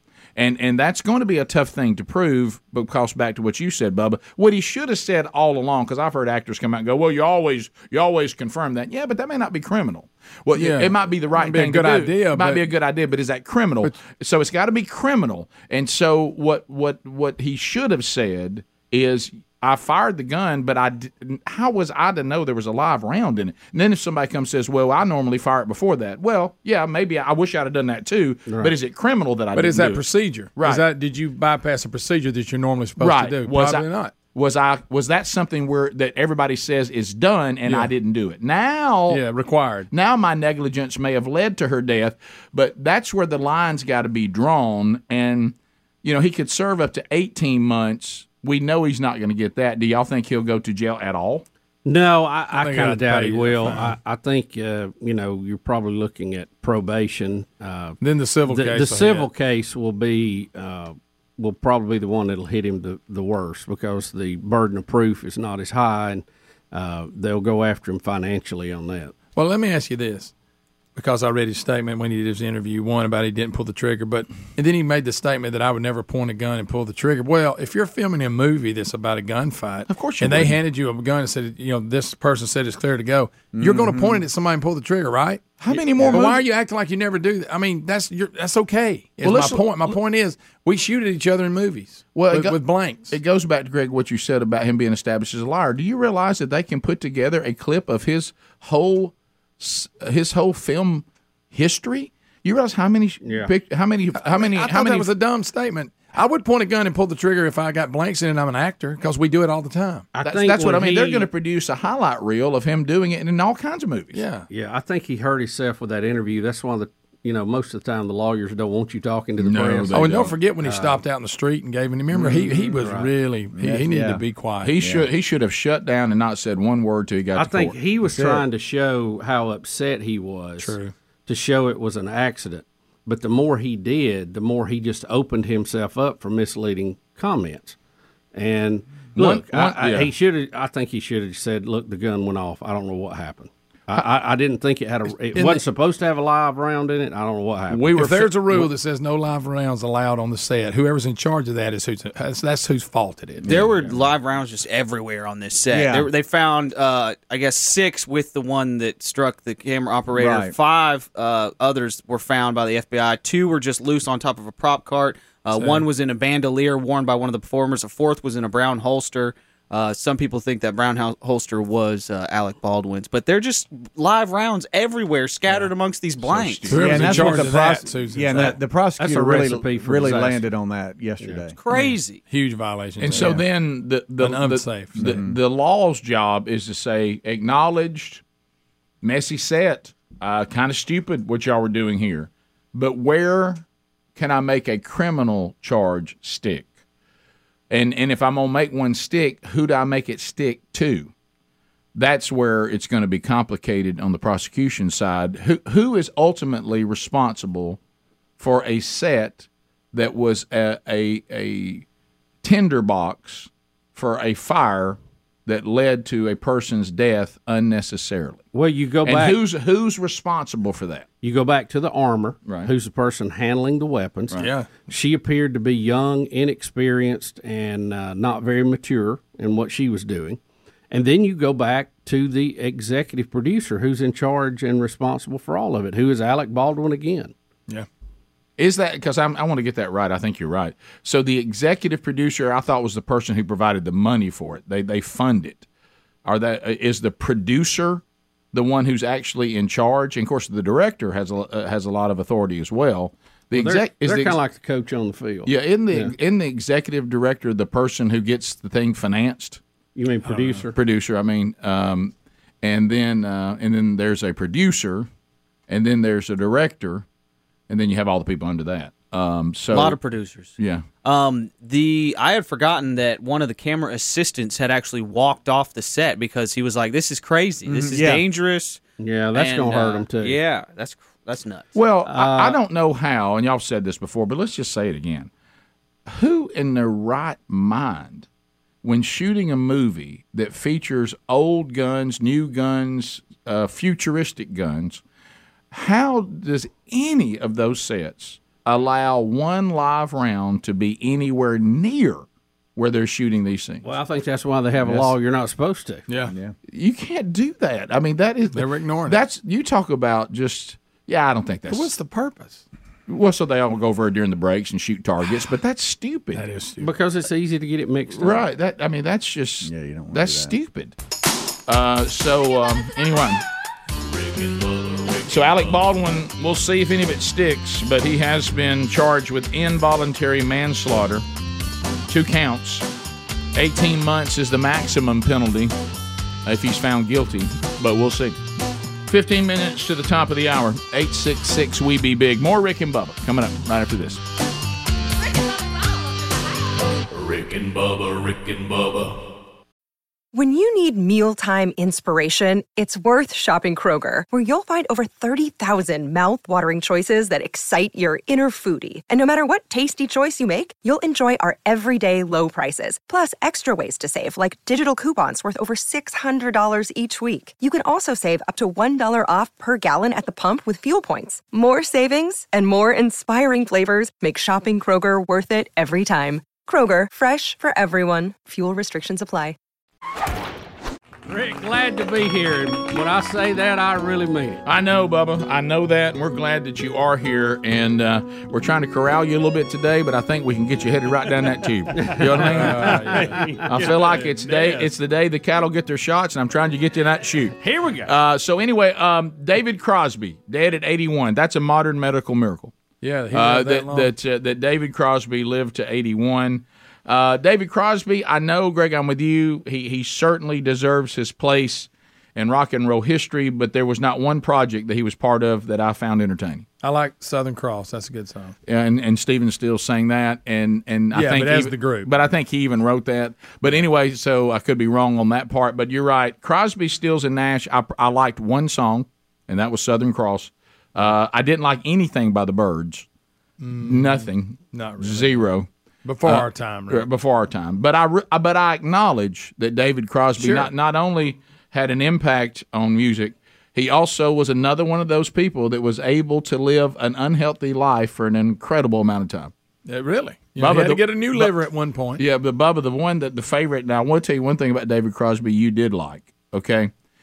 And and that's going to be a tough thing to prove because back to what you said, Bubba, what he should have said all along. Because I've heard actors come out and go, "Well, you always you always confirm that." Yeah, but that may not be criminal. Well, Yeah. it, it might be the right thing good to do. idea, It might but- be a good idea, but is that criminal? so it's got to be criminal. And so what what what he should have said is. I fired the gun, but I di- how was I to know there was a live round in it? And then if somebody comes and says, "Well, I normally fire it before that," well, yeah, maybe I, I wish I'd have done that too. But is it criminal that I? But is that procedure? Right. Is that did you bypass a procedure that you're normally supposed right? to do? Was Probably I, not. Was I? Was that something where that everybody says is done and I didn't do it? Now, Yeah, required. now my negligence may have led to her death, but that's where the lines got to be drawn. And you know, he could serve up to eighteen months. We know he's not going to get that. Do y'all think he'll go to jail at all? No, I, I, think kind of doubt he will. I, I think uh, you know you're probably looking at probation. Uh, Then the civil the, case. the will civil hit. case will be uh, will probably be the one that'll hit him the, the worst because the burden of proof is not as high, and uh, they'll go after him financially on that. Well, let me ask you this, because I read his statement when he did his interview. One about he didn't pull the trigger, but and then he made the statement that I would never point a gun and pull the trigger. Well, if you're filming a movie that's about a gunfight, Of course you and they wouldn't. handed you a gun and said, you know, this person said it's clear to go, you're going to mm-hmm. point it at somebody and pull the trigger, right? How many more But why are you acting like you never do that? I mean, that's you're, that's okay. Is Well, my point. My point is, we shoot at each other in movies. Well, with, go- with blanks. It goes back to Greg what you said about him being established as a liar. Do you realize that they can put together a clip of his whole his whole film history? You realize how many Yeah. pic- how many how many I how many that was a dumb statement. I would point a gun and pull the trigger if I got blanks in and I'm an actor because we do it all the time. I that's, think that's what I when mean. They're going to produce a highlight reel of him doing it in all kinds of movies. Yeah. Yeah, I think he hurt himself with that interview. That's one of the you know, most of the time the lawyers don't want you talking to the No, press. Oh, and don't don't. forget when he uh, stopped out in the street and gave him. Remember, he he mm-hmm. was really he, he needed Yeah. to be quiet. He should he should have shut down and not said one word till he got I to think court. he was trying to show how upset he was. True. To show it was an accident. But the more he did, the more he just opened himself up for misleading comments. And look, one- I, I, yeah. he should. I think he should have said, "Look, the gun went off. I don't know what happened. I, I, I didn't think it had a. It In wasn't the- supposed to have a live round in it. I don't know what happened. we were if there's a rule that says no live rounds allowed on the set, whoever's in charge of that is who's that's, that's whose fault it is. There were live rounds just everywhere on this set. Yeah. They, they found, uh, I guess, six with the one that struck the camera operator. Right. Five uh, others were found by the FBI. Two were just loose on top of a prop cart. Uh, one was in a bandolier worn by one of the performers. A fourth was in a brown holster. Uh, some people think that brown holster was uh, Alec Baldwin's, but they're just live rounds everywhere, scattered amongst these blanks. Whoever's yeah, and that's charge what the of that, Susan, yeah, and that- the, the prosecutor recipe really, for really landed on that yesterday. Crazy. huge violation. And so then the the An the, unsafe, the, the law's job is to say acknowledged, messy set, uh, kind of stupid what y'all were doing here, but where can I make a criminal charge stick? And and if I'm gonna make one stick, who do I make it stick to? That's where it's going to be complicated on the prosecution side. Who who is ultimately responsible for a set that was a a, a tinderbox for a fire that led to a person's death unnecessarily. well, you go And back. who's who's responsible for that? You go back to the armor, Right. who's the person handling the weapons. Yeah. She appeared to be young, inexperienced, and uh, not very mature in what she was doing. And then you go back to the executive producer who's in charge and responsible for all of it, who is Alec Baldwin again. yeah. Is that because I want to get that right? I think you're right. So the executive producer, I thought was the person who provided the money for it. They they fund it. Are that uh, the producer the one who's actually in charge? And of course, the director has a uh, has a lot of authority as well. The They're, is they're the kind of like the coach on the field. yeah in the in the executive director the person who gets the thing financed. You mean producer? producer. I mean, um, and then uh, and then there's a producer, and then there's a director, and then you have all the people under that. Um, so A lot of producers. yeah. Um, the I had forgotten that one of the camera assistants had actually walked off the set because he was like, "This is crazy. This is Yeah. dangerous." yeah, that's And, going to hurt uh, them too. Yeah, that's that's nuts. Well, Uh, I, I don't know how, and y'all said this before, but let's just say it again. Who in their right mind, when shooting a movie that features old guns, new guns, uh, futuristic guns, how does any of those sets allow one live round to be anywhere near where they're shooting these things? Well, I think that's why they have a law you're not supposed to. Yeah. Yeah. you can't do that. I mean, that is They were ignoring it. That's you talk about just. Yeah, I don't think that's But what's the purpose? well, so they all go over during the breaks and shoot targets, but that's stupid. That is stupid. Because it's easy to get it mixed up. right. That I mean, that's just Yeah, you don't wanna that's do that. stupid. Uh, so um, anyway, so Alec Baldwin, we'll see if any of it sticks, but he has been charged with involuntary manslaughter, two counts. Eighteen months is the maximum penalty if he's found guilty, but we'll see. 15 minutes to the top of the hour. 866 We Be Big. More Rick and Bubba coming up right after this. Rick and Bubba, Rick and Bubba. When you need mealtime inspiration, it's worth shopping Kroger, where you'll find over 30,000 mouthwatering choices that excite your inner foodie. And no matter what tasty choice you make, you'll enjoy our everyday low prices, plus extra ways to save, like digital coupons worth over $600 each week. You can also save up to $1 off per gallon at the pump with fuel points. More savings and more inspiring flavors make shopping Kroger worth it every time. Kroger, fresh for everyone. Fuel restrictions apply. Rick, glad to be here. When I say that, I really mean it. I know, Bubba. I know that, and we're glad that you are here. And uh, we're trying to corral you a little bit today, but I think we can get you headed right down that tube. You know what I mean? I feel like it's day. It's the day the cattle get their shots, and I'm trying to get you in that chute. Here we go. Uh, so anyway, um, David Crosby, dead at 81. That's a modern medical miracle. Yeah, he uh, that that long. that, uh, that David Crosby lived to 81. Uh, David Crosby, I know, Greg, I'm with you. He he certainly deserves his place in rock and roll history, but there was not one project that he was part of that I found entertaining. I like Southern Cross. That's a good song. and and Stephen Stills sang that, and and I Yeah, think but as the group. But I think he even wrote that. But anyway, so I could be wrong on that part. But you're right. Crosby, Stills, and Nash. I, I liked one song, and that was Southern Cross. Uh, I didn't like anything by the Byrds. Nothing. Mm, Not really. Zero. Before Uh, our time, really. Before our time. But I but I acknowledge that David Crosby Sure. not not only had an impact on music. He also was another one of those people that was able to live an unhealthy life for an incredible amount of time. Yeah, really. You Bubba, he had to get a new liver at one point. Yeah, but Bubba, the one that the favorite. Now, I want to tell you one thing about David Crosby you did like. Okay,